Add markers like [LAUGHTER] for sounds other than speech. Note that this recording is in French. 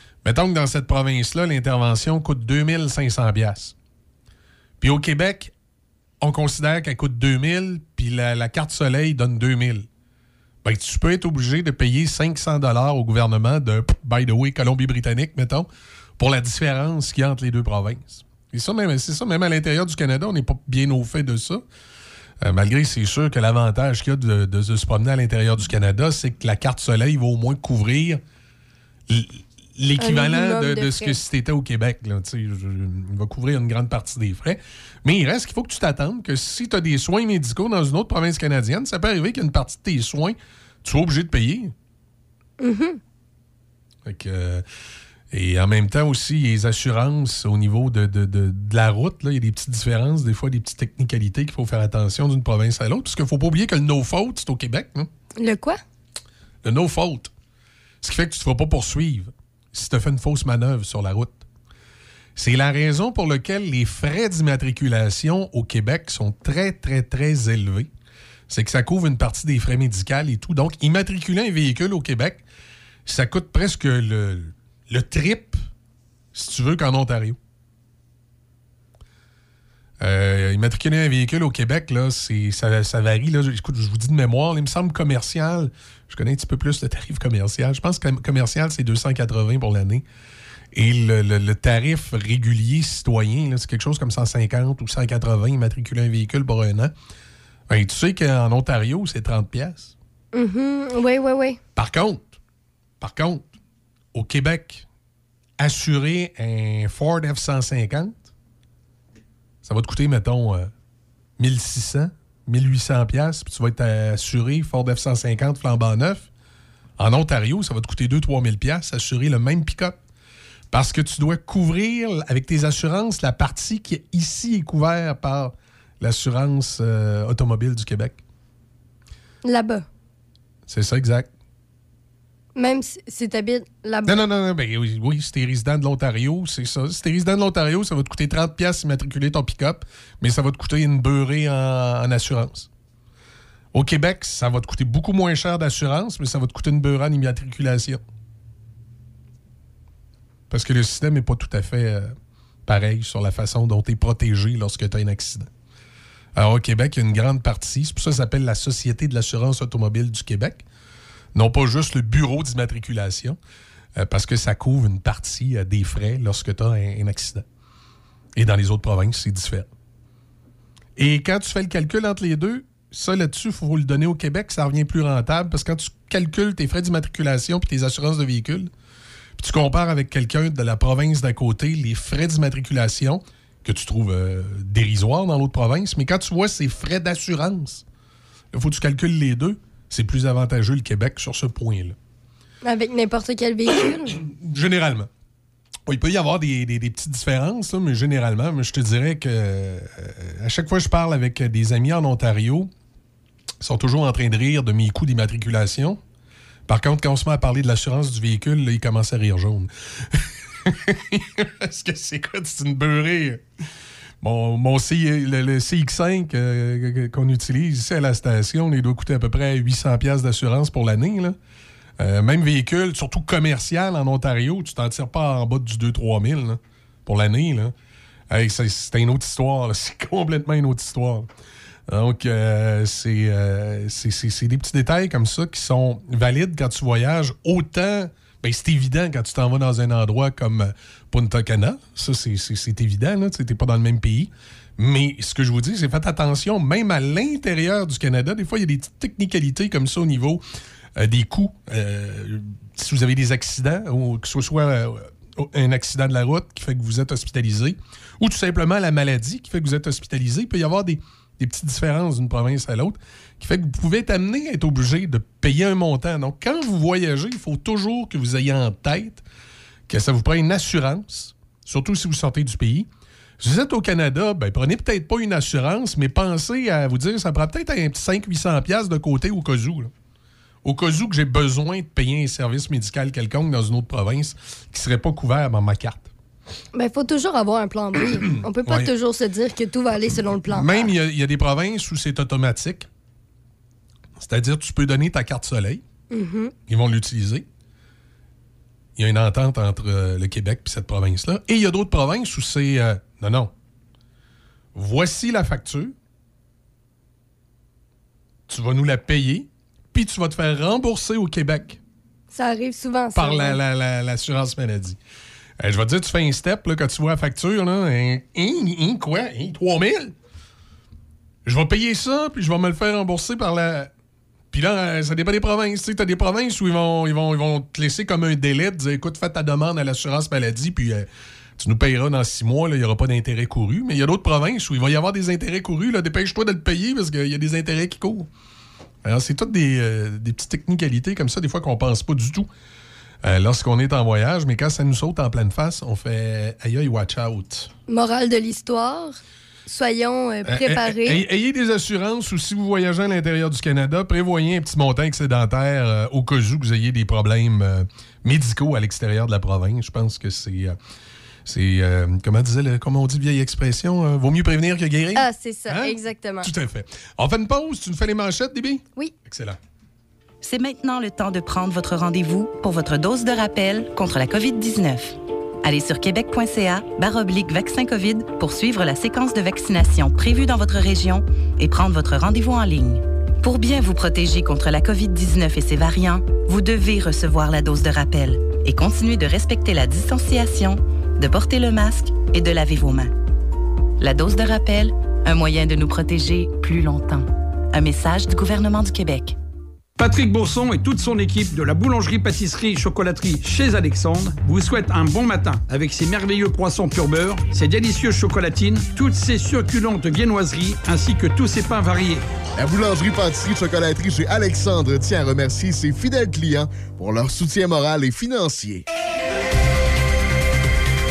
Mettons que dans cette province-là, l'intervention coûte 2500 pièces. Puis au Québec, on considère qu'elle coûte 2000, puis la, carte soleil donne 2000. Ben, tu peux être obligé de payer 500 dollars au gouvernement de, by the way, Colombie-Britannique, mettons, pour la différence qu'il y a entre les deux provinces. Et ça, même, c'est ça, même à l'intérieur du Canada, on n'est pas bien au fait de ça. Euh, malgré, c'est sûr que l'avantage qu'il y a de, se promener à l'intérieur du Canada, c'est que la carte soleil va au moins couvrir l'équivalent de, de de ce que si tu étais au Québec. Là, je- il va couvrir une grande partie des frais. Mais il reste qu'il faut que tu t'attendes que si tu as des soins médicaux dans une autre province canadienne, ça peut arriver qu'une partie de tes soins, tu sois obligé de payer. Fait que, euh, et en même temps aussi, les assurances au niveau de, de- de- de la route, il y a des petites différences, des fois des petites technicalités qu'il faut faire attention d'une province à l'autre. Parce qu'il ne faut pas oublier que le no fault, c'est au Québec. hein. Le quoi? Le no fault. Ce qui fait que tu ne te feras pas poursuivre si tu as fait une fausse manœuvre sur la route. C'est la raison pour laquelle les frais d'immatriculation au Québec sont très, très, très élevés. C'est que ça couvre une partie des frais médicaux et tout. Donc, immatriculer un véhicule au Québec, ça coûte presque le, le triple, si tu veux, qu'en Ontario. Euh, immatriculer un véhicule au Québec, là, ça, ça varie. Là. Écoute, je vous dis de mémoire, il me semble commercial. Je connais un petit peu plus le tarif commercial. Je pense que commercial, c'est 280 pour l'année. Et le, le- le tarif régulier citoyen, c'est quelque chose comme 150 ou 180 immatriculer un véhicule pour un an. Ben, tu sais qu'en Ontario, c'est 30 pièces. Oui, oui, oui. Par contre, par contre, au Québec, assurer un Ford F-150, ça va te coûter, mettons, euh, 1600, 1800 pièces, puis tu vas être assuré Ford F-150 flambant neuf. En Ontario, ça va te coûter 2-3 000 pièces assurer le même pick-up. Parce que tu dois couvrir avec tes assurances la partie qui ici est couverte par l'assurance euh, automobile du Québec. Là-bas. C'est ça, exact. Même si, si t'habites là-bas. Non, non, non, non. Ben, oui, oui, si t'es résident de l'Ontario, c'est ça. Si t'es résident de l'Ontario, ça va te coûter 30$ piastres immatriculer ton pick-up, mais ça va te coûter une beurrée en, en assurance. Au Québec, ça va te coûter beaucoup moins cher d'assurance, mais ça va te coûter une beurrée en immatriculation. Parce que le système n'est pas tout à fait euh, pareil sur la façon dont tu es protégé lorsque tu as un accident. Alors, au Québec, il y a une grande partie, c'est pour ça que ça s'appelle la Société de l'assurance automobile du Québec non pas juste le bureau d'immatriculation, euh, parce que ça couvre une partie euh, des frais lorsque tu as un, accident. Et dans les autres provinces, c'est différent. Et quand tu fais le calcul entre les deux, ça là-dessus, il faut le donner au Québec, ça revient plus rentable parce que quand tu calcules tes frais d'immatriculation puis tes assurances de véhicule, puis tu compares avec quelqu'un de la province d'à côté, les frais d'immatriculation que tu trouves euh, dérisoires dans l'autre province, mais quand tu vois ces frais d'assurance, il faut que tu calcules les deux. C'est plus avantageux le Québec sur ce point-là. Avec n'importe quel véhicule? [COUGHS] Généralement. il peut y avoir des, petites différences, mais généralement, mais je te dirais que euh, à chaque fois que je parle avec des amis en Ontario, ils sont toujours en train de rire de mes coûts d'immatriculation. Par contre, quand on se met à parler de l'assurance du véhicule, là, ils commencent à rire jaune. [LAUGHS] Est-ce que c'est quoi? C'est une beurrée? Mon, mon le, CX5 euh, qu'on utilise ici à la station, il doit coûter à peu près 800 pièces d'assurance pour l'année. Euh, même véhicule, surtout commercial en Ontario, tu t'en tires pas en bas du 2-3 000 pour l'année. c'est une autre histoire. [LAUGHS] C'est complètement une autre histoire. Donc, euh, c'est des petits détails comme ça qui sont valides quand tu voyages autant ben, c'est évident quand tu t'en vas dans un endroit comme euh, Punta Cana. Ça, c'est évident. Tu n'es pas dans le même pays. Mais ce que je vous dis, c'est faites attention, même à l'intérieur du Canada, des fois, il y a des petites technicalités comme ça au niveau euh, des coûts. Euh, si vous avez des accidents, ou que ce soit un accident de la route qui fait que vous êtes hospitalisé, ou tout simplement la maladie qui fait que vous êtes hospitalisé, il peut y avoir des, des petites différences d'une province à l'autre, qui fait que vous pouvez être amené à être obligé de payer un montant. Donc, quand vous voyagez, il faut toujours que vous ayez en tête que ça vous prend une assurance, surtout si vous sortez du pays. Si vous êtes au Canada, ben, prenez peut-être pas une assurance, mais pensez à vous dire, ça prend peut-être un petit 500-800$ de côté au cas où. Au cas où que j'ai besoin de payer un service médical quelconque dans une autre province qui ne serait pas couvert dans ma carte. Il ben, faut toujours avoir un plan B. [CLEARS THROAT] On peut pas toujours se dire que tout va aller selon le plan Même, il y, a des provinces où c'est automatique. C'est-à-dire, tu peux donner ta carte soleil. Mm-hmm. Ils vont l'utiliser. Il y a une entente entre euh, le Québec et cette province-là. Et il y a d'autres provinces où c'est... Euh, non, non. Voici la facture. Tu vas nous la payer, puis tu vas te faire rembourser au Québec. Ça arrive souvent, ça. Par l'assurance maladie. Euh, je vais te dire, tu fais un step là, quand tu vois la facture, là, un, un, quoi? 3000? Je vais payer ça, puis je vais me le faire rembourser par la. Puis là, euh, ça dépend des provinces. Tu as des provinces où ils vont, ils, vont, ils vont te laisser comme un délai, de dire écoute, fais ta demande à l'assurance maladie, puis euh, tu nous payeras dans six mois, il n'y aura pas d'intérêt couru. Mais il y a d'autres provinces où il va y avoir des intérêts courus. Dépêche-toi de le payer parce qu'il y a des intérêts qui courent. Alors, c'est toutes des, des petites technicalités comme ça, des fois qu'on pense pas du tout. Euh, lorsqu'on est en voyage, mais quand ça nous saute en pleine face, on fait aïe aïe, watch out. Morale de l'histoire. Soyons euh, euh, préparés. ayez des assurances ou si vous voyagez à l'intérieur du Canada, prévoyez un petit montant excédentaire au cas où vous ayez des problèmes médicaux à l'extérieur de la province. Je pense que c'est c'est comment disait comment on dit vieille expression vaut mieux prévenir que guérir ah c'est ça hein? exactement tout à fait on fait une pause tu nous fais les manchettes Déby oui excellent c'est maintenant le temps de prendre votre rendez-vous pour votre dose de rappel contre la COVID-19. Allez sur québec.ca baroblique vaccin COVID pour suivre la séquence de vaccination prévue dans votre région et prendre votre rendez-vous en ligne. Pour bien vous protéger contre la COVID-19 et ses variants, vous devez recevoir la dose de rappel et continuer de respecter la distanciation, de porter le masque et de laver vos mains. La dose de rappel, un moyen de nous protéger plus longtemps. Un message du gouvernement du Québec. Patrick Bourson et toute son équipe de la boulangerie-pâtisserie-chocolaterie chez Alexandre vous souhaitent un bon matin avec ses merveilleux croissants pur beurre, ses délicieuses chocolatines, toutes ses succulentes viennoiseries ainsi que tous ses pains variés. La boulangerie-pâtisserie-chocolaterie chez Alexandre tient à remercier ses fidèles clients pour leur soutien moral et financier.